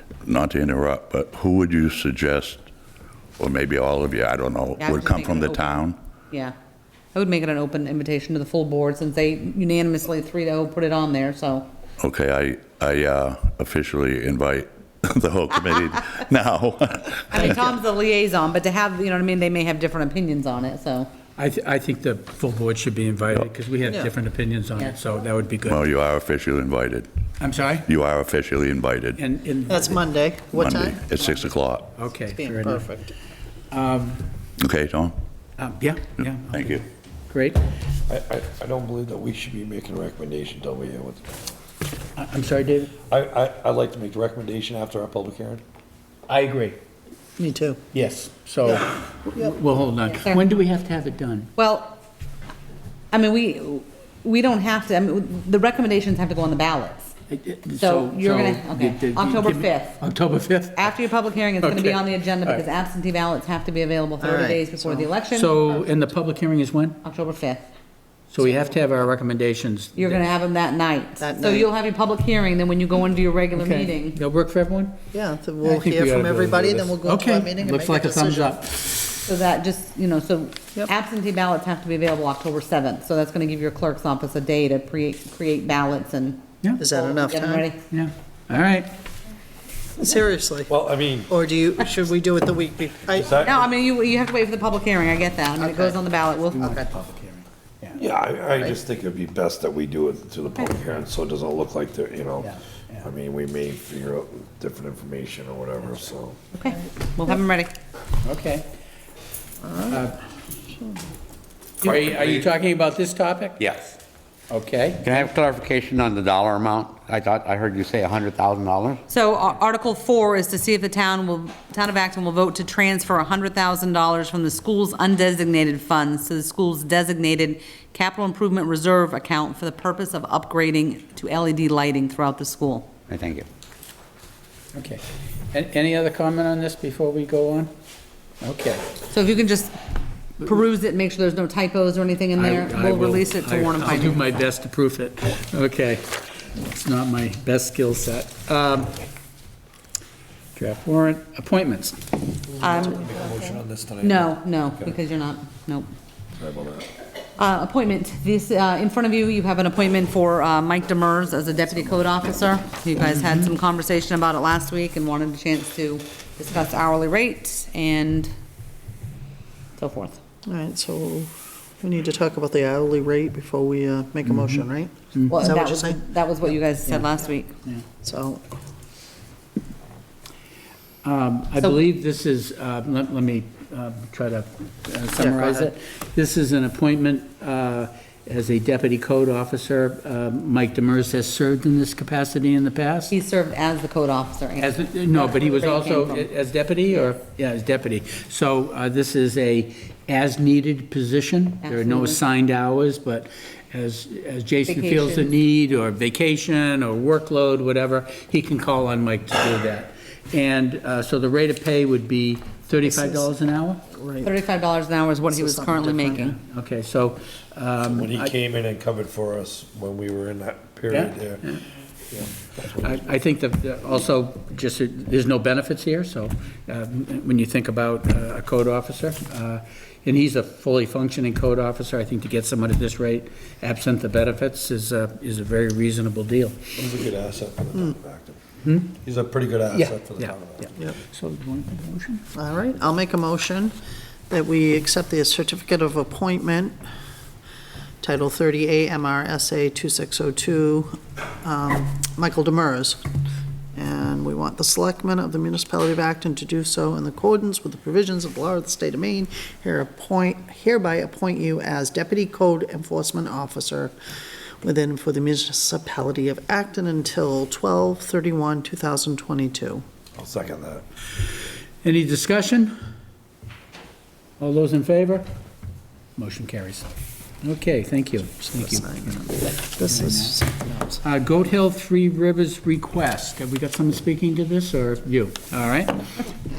not to interrupt, but who would you suggest, or maybe all of you, I don't know, Yeah, I would just come think from an the open- town? Yeah. I would make it an open invitation to the full board since they unanimously, three to oh, put it on there, so. Okay, I, I uh, officially invite the whole committee now. I mean, Tom's the liaison, but to have, you know what I mean, they may have different opinions on it, so. I, th- I think the full board should be invited, because we have different opinions on Yeah. it, so that would be good. Well, you are officially invited. I'm sorry? You are officially invited. And, and, That's Monday. What Monday time? At 6 o'clock. okay, fair Uh, Being enough. perfect. Okay, Tom? Um, Yeah, yeah, Thank you. great. I, I, I don't believe that we should be making recommendations over here. What- I- I'm sorry, David? I, I, I'd like to make the recommendation after our public hearing. I agree. Me too. Yes, so, we'll hold on. sir. When do we have to have it done? Well, I mean, we, we don't have to, I mean, the recommendations have to go on the ballots. So you're gonna- so okay, the- the- October give me- 5th. October 5th? After your public hearing, it's gonna be Okay. on the agenda All right. because absentee ballots have to be available All thirty right. days before the election. So, and the public hearing is when? October fifth. So we have to have our recommendations. You're gonna have them that night. That So night. you'll have your public hearing, then when you go into your regular Okay. meeting, That'll work for everyone? Yeah, so I we'll think we hear ought to from be able to do everybody, this. then we'll go to our meeting and make a Okay, looks like a thumbs decision. up. so that just, you know, so Yep. absentee ballots have to be available October seventh. So that's gonna give your clerk's office a day to create, create ballots and. Yeah, Is that enough Get them time? ready. yeah, all right. Seriously? Well, I mean, Or do you, should we do it the week before? is that? No, I mean, you, you have to wait for the public hearing, I get that. I mean, it goes on the ballot, we'll, Yeah, I, I just think it'd be best that we do it to the public hearing, so it doesn't look like they're, you know, I mean, we may figure out different information or whatever, so. okay, we'll have them ready. Okay. Uh, Are you, are you talking about this topic? Yes. Okay. Can I have clarification on the dollar amount? I thought, I heard you say $100,000. So Ar- Article 4 is to see if the town will, Town of Acton will vote to transfer $100,000 from the school's undesignated funds to the school's designated capital improvement reserve account for the purpose of upgrading to LED lighting throughout the school. I thank you. Okay. And any other comment on this before we go on? Okay. So if you can just peruse it, make sure there's no typos or anything in there, I- I we'll will- Um, release it to I- Warren and I'll do Finance. my best to proof it. Okay. It's not my best skill set. Um, Draft warrant, appointments. Um, No, no, because you're not, nope. Uh, Appointment, this, uh, in front of you, you have an appointment for uh, Mike Demers as a deputy code officer. You guys had some conversation about it last week and wanted a chance to discuss hourly rates and so forth. All right, so we need to talk about the hourly rate before we uh, make Mm-hmm. a motion, right? Well, Is that that what you're was- saying? That was what you guys said last week. So, Um, I So- believe this is, uh, let let me um, try to uh, summarize ahead. it. This is an appointment uh, as a deputy code officer. Uh, Mike Demers has served in this capacity in the past. He served as the code officer. and- As, no, but he was Where it came also from. as deputy, or, yeah, as deputy. So uh, this is a as-needed position. There are no Absolutely. assigned hours, but as, as Jason feels the Vacations. need, or vacation, or workload, whatever, he can call on Mike to do that. And uh, so the rate of pay would be $35 an hour? right, Thirty-five dollars an hour is what he So was something currently different, making. Okay, so, um, When he came in and covered for us, when we were in that period Yeah. there. I I think that- that also, just, that there's no benefits here, so uh, when you think about uh, a code officer, uh, and he's a fully functioning code officer, I think to get someone at this rate, absent the benefits, is, uh, is a very reasonable deal. He's a good asset for the Hmm. town of Acton. He's a pretty good Yeah, asset for the yeah, town of Acton. yeah. Yep. So, do you want a motion? all right. I'll make a motion that we accept the certificate of appointment, Title 38 MRSA 2602, um, Michael Demers. And we want the selectmen of the municipality of Acton to do so in accordance with the provisions of the law of the state of Maine. Here appoint, hereby appoint you as deputy code enforcement officer within for the municipality of Acton until 12/31/2022. I'll second that. Any discussion? All those in favor? Motion carries. Okay, thank you, thank you. This is something else. Uh, Goat Hill Three Rivers request, have we got someone speaking to this, or you? All right?